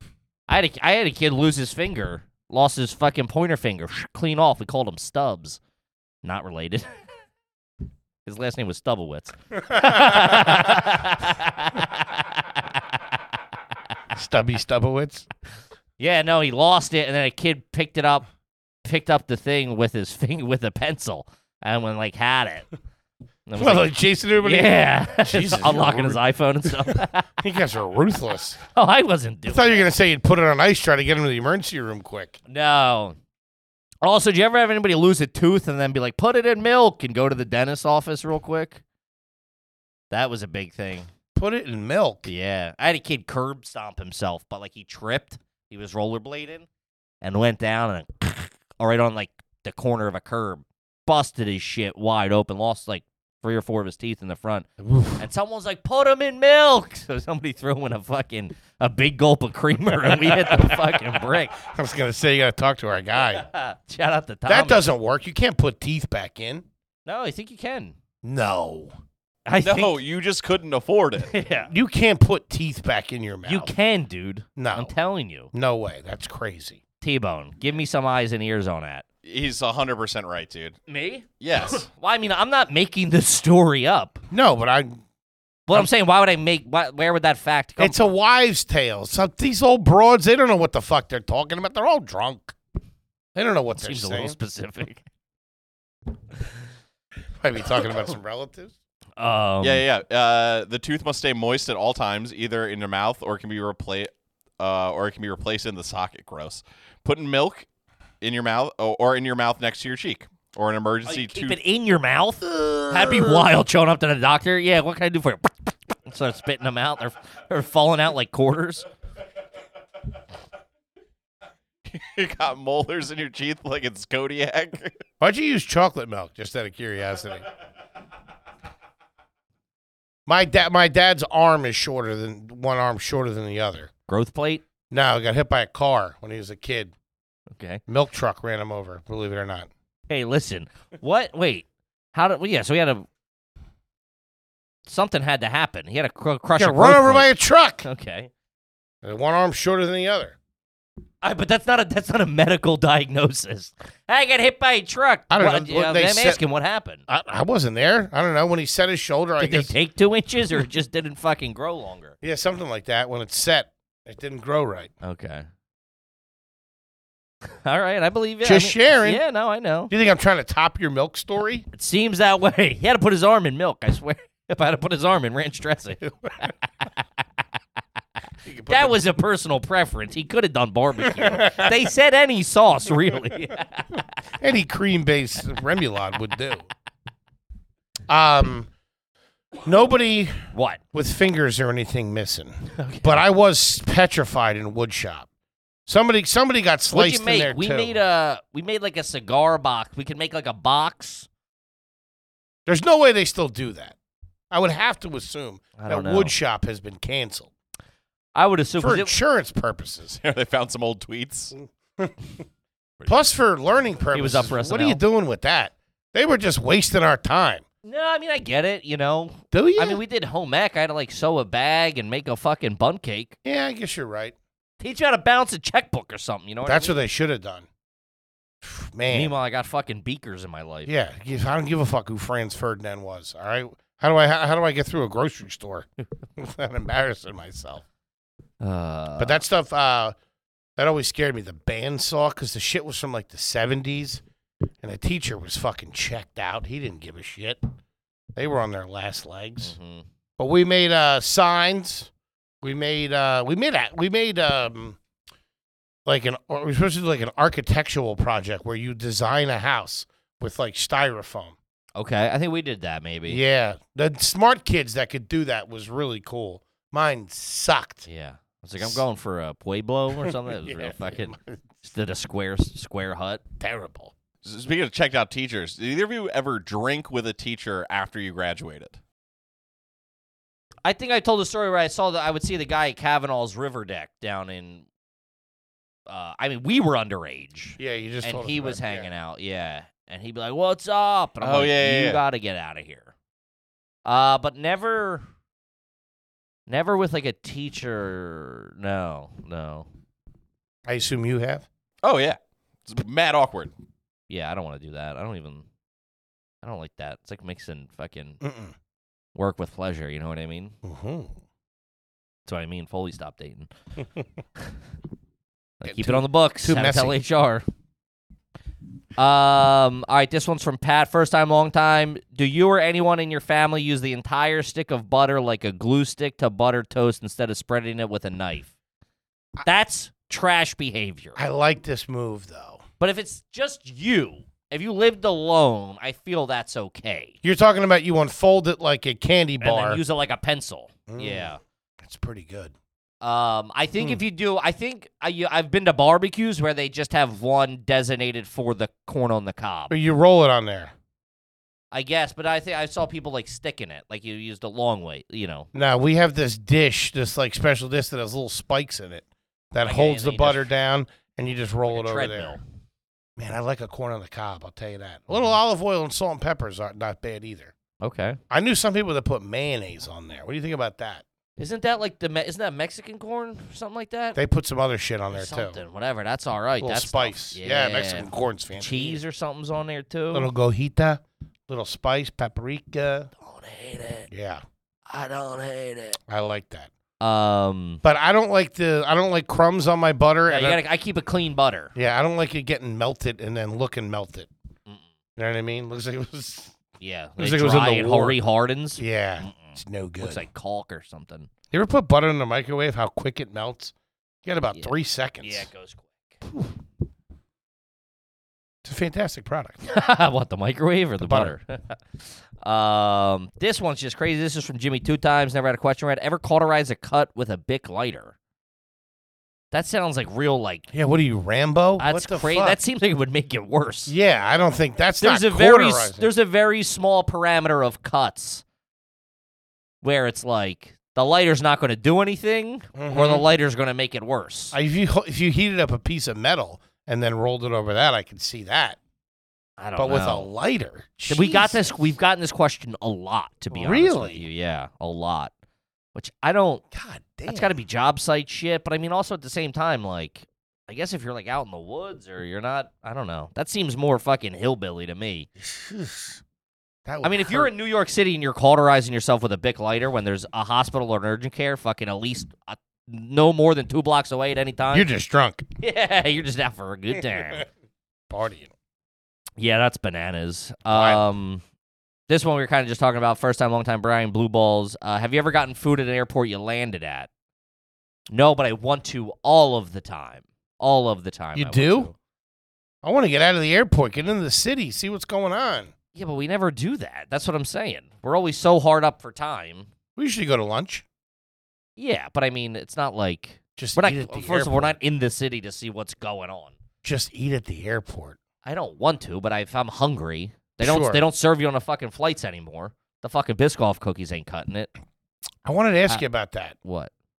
I had a, I had a kid lose his finger, lost his fucking pointer finger, clean off. We called him Stubbs, not related. his last name was Stubblewitz. Stubby Stubbowitz. yeah, no, he lost it, and then a kid picked it up, picked up the thing with his finger with a pencil, and went like had it. And I was Well, like, like Jason Newman. yeah, Jesus, you're unlocking his iPhone and stuff. You guys are ruthless. oh, I wasn't I doing. thought you were going to say you'd put it on ice, try to get him to the emergency room quick. No. Also, do you ever have anybody lose a tooth and then be like, put it in milk and go to the dentist's office real quick? That was a big thing. Put it in milk. Yeah. I had a kid curb stomp himself, but like he tripped. He was rollerblading and went down and right on like the corner of a curb. Busted his shit wide open, lost like three or four of his teeth in the front. And someone's like, put him in milk. So somebody threw in a fucking a big gulp of creamer and we hit the fucking brick. I was going to say you got to talk to our guy. Shout out to Tommy. That doesn't work. You can't put teeth back in. No, I think you can. No. I No, think you just couldn't afford it. yeah. You can't put teeth back in your mouth. You can, dude. I'm No. telling you. No way. That's crazy. T-Bone, give me some eyes and ears on that. He's 100% right, dude. Me? Yes. Well, I mean, I'm not making this story up. No, but I. But I'm, saying, why would I make? Why, where would that fact come? It's a wives' tale. Some these old broads, they don't know what the fuck they're talking about. They're all drunk. They don't know what they're seems a saying. little specific. Might be talking about some relatives. Um, yeah, yeah. yeah. Uh, the tooth must stay moist at all times, either in your mouth or can be replaced, uh, or it can be replaced in the socket. Gross. Put in milk in your mouth, or, or in your mouth next to your cheek, or an Oh, emergency you keep tooth. it in your mouth. Uh. That'd be wild. Showing up to the doctor. Yeah, what can I do for you? Start spitting them out. They're, they're falling out like quarters. you got molars in your teeth like it's Kodiak. Why'd you use chocolate milk? Just out of curiosity. My dad, my dad's arm is shorter than one arm shorter than the other. Growth plate. No, he got hit by a car when he was a kid. Okay. Milk truck ran him over. Believe it or not. Hey, listen. What? Wait. How did? Well, yeah. So we had a something had to happen. He had a cr- crush. Got a run growth over by plate. a truck. Okay. And One arm shorter than the other. I, but that's not a that's not a medical diagnosis. I got hit by a truck. I don't What- know. What yeah, they I'm said- asking what happened. I, I wasn't there. I don't know when he set his shoulder. I Did they guess take two inches or it just didn't fucking grow longer? yeah, something like that. When it's set, it didn't grow right. Okay. All right, I believe it. Just sharing. Yeah, no, I know. Do you think I'm trying to top your milk story? It seems that way. He had to put his arm in milk. I swear. If I had to put his arm in ranch dressing, You can put that the- was a personal preference. He could have done barbecue. they said any sauce, really. any cream based Remulon would do. Um, nobody what? with fingers or anything missing, Okay. but I was petrified in wood shop. Somebody, somebody got sliced What'd you in make? there we too. made a we made like a cigar box. We could make like a box. There's no way they still do that. I would have to assume I that don't know. wood shop has been canceled I would assume for was it- insurance purposes. they found some old tweets. Plus, for learning purposes, He was up for what are you SNL. doing with that? They were just wasting our time. No, I mean I get it, you know. Do you? I mean we did home ec. I had to like sew a bag and make a fucking bun cake. yeah, I guess you're right. Teach you how to balance a checkbook or something, you know what That's I what they should have done. Man. mean? Meanwhile, I got fucking beakers in my life. Yeah, give- I don't give a fuck who Franz Ferdinand was. All right, how do I how, how do I get through a grocery store without embarrassing myself? Uh, But that stuff uh, that always scared me. The bandsaw because the shit was from like the seventies, and the teacher was fucking checked out. He didn't give a shit. They were on their last legs. Mhm. But we made uh, signs. We made uh, we made a- we made um, like an or we were supposed to do like an architectural project where you design a house with like styrofoam. Okay, I think we did that maybe. Yeah, the smart kids that could do that was really cool. Mine sucked. Yeah. I was like, I'm going for a pueblo or something. It was Yeah, real fucking. Just did a square square hut. terrible. S- Speaking of checked out teachers, did either of you ever drink with a teacher after you graduated? I think I told the story where I saw that I would see the guy at Kavanaugh's River Deck down in. Uh, I mean, we were underage. Yeah, you just and he was hanging out, yeah. And he'd be like, "What's up?" And I'm Oh, like, yeah, yeah, "You yeah. got to get out of here." Uh, but never, Never with like a teacher. No, no. I assume you have. Oh yeah, it's mad awkward. Yeah, I don't want to do that. I don't even. I don't like that. It's like mixing fucking Mm-mm. work with pleasure. You know what I mean? Mm-hmm. That's what I mean. Fully stop dating. Like, Get keep it too- on the books. too Have to tell HR. Um. All right. This one's from Pat. First time, long time. Do you or anyone in your family use the entire stick of butter like a glue stick to butter toast instead of spreading it with a knife? That's trash behavior. I like this move though. But if it's just you, if you lived alone, I feel that's okay. You're talking about you unfold it like a candy And bar. then use it like a pencil. Mm. Yeah. That's pretty good. Um, I think Hmm. if you do, I think I, you- I've been to barbecues where they just have one designated for the corn on the cob. But you roll it on there. I guess, but I think I saw people like sticking it, like you used a long way, you know. Now we have this dish, this like special dish that has little spikes in it that Like, holds and the you butter just- down, and you just roll like it a over treadmill. there. Man, I like a corn on the cob. I'll tell you that. A little olive oil and salt and peppers aren't not bad either. Okay. I knew some people that put mayonnaise on there. What do you think about that? Isn't that like the me- isn't that Mexican corn or something like that? They put some other shit on Or there something, too. whatever. That's all right. little That's spice. Yeah. Mexican corn's fancy. cheese or something's on there too. Little gojita, little spice, paprika. don't hate it. Yeah, I don't hate it. I like that. Um, But I don't like the I don't like crumbs on my butter. yeah, and you I- gotta, I keep a clean butter. yeah, I don't like it getting melted and then looking melted. Mm-mm. You know what I mean? Looks like it was. Yeah, Looks they like it was in dry the and war. rehardens. Yeah, Mm-mm. it's no good. Looks like caulk or something. you ever put butter in the microwave? How quick it melts? You got about Yeah. three seconds. Yeah, it goes quick. It's a fantastic product. what the microwave or the, butter? um, this one's just crazy. This is from Jimmy two times. Never had a question read. Ever cauterize a cut with a Bic lighter? That sounds like real. Like Yeah, what are you, Rambo? that's what the crazy. fuck? That seems like it would make it worse. yeah, I don't think that's there's a not very s- cauterizing. there's a very small parameter of cuts where it's like the lighter's not going to do anything, or the Mhm. lighter's going to make it worse. I- Uh, If you if you heated up a piece of metal and then rolled it over that, I could see that. I don't But with a know. lighter, Oh, Th- We got Jesus. this. We've gotten this question a lot, to be honest with Really? you. Yeah, a lot. Which I don't. God damn, That's got to be job site shit. But I mean, also at the same time, like, I guess if you're like out in the woods or you're not, I don't know. That seems more fucking hillbilly to me. That would I mean, if you're hurt. in New York City and you're cauterizing yourself with a Bic lighter when there's a hospital or an urgent care, fucking at least uh, no more than two blocks away at any time. you're just drunk, yeah, you're just out for a good time. partying. Yeah, that's bananas. Wild. Um, this one we were kind of just talking about first time, long time. Brian Blue Balls. Uh, have you ever gotten food at an airport you landed at? No, but I want to all of the time. All of the time. You I want do? to. I want to get out of the airport, get into the city, see what's going on. Yeah, but we never do that. That's what I'm saying. We're always so hard up for time. We usually go to lunch. Yeah, but I mean, it's not like Just we're not. eat at the First airport. of all, we're not in the city to see what's going on. Just eat at the airport. I don't want to, but I, if I'm hungry, they don't. Sure. They don't serve you on the fucking flights anymore. The fucking Biscoff cookies ain't cutting it. I wanted to ask Uh, you about that. What?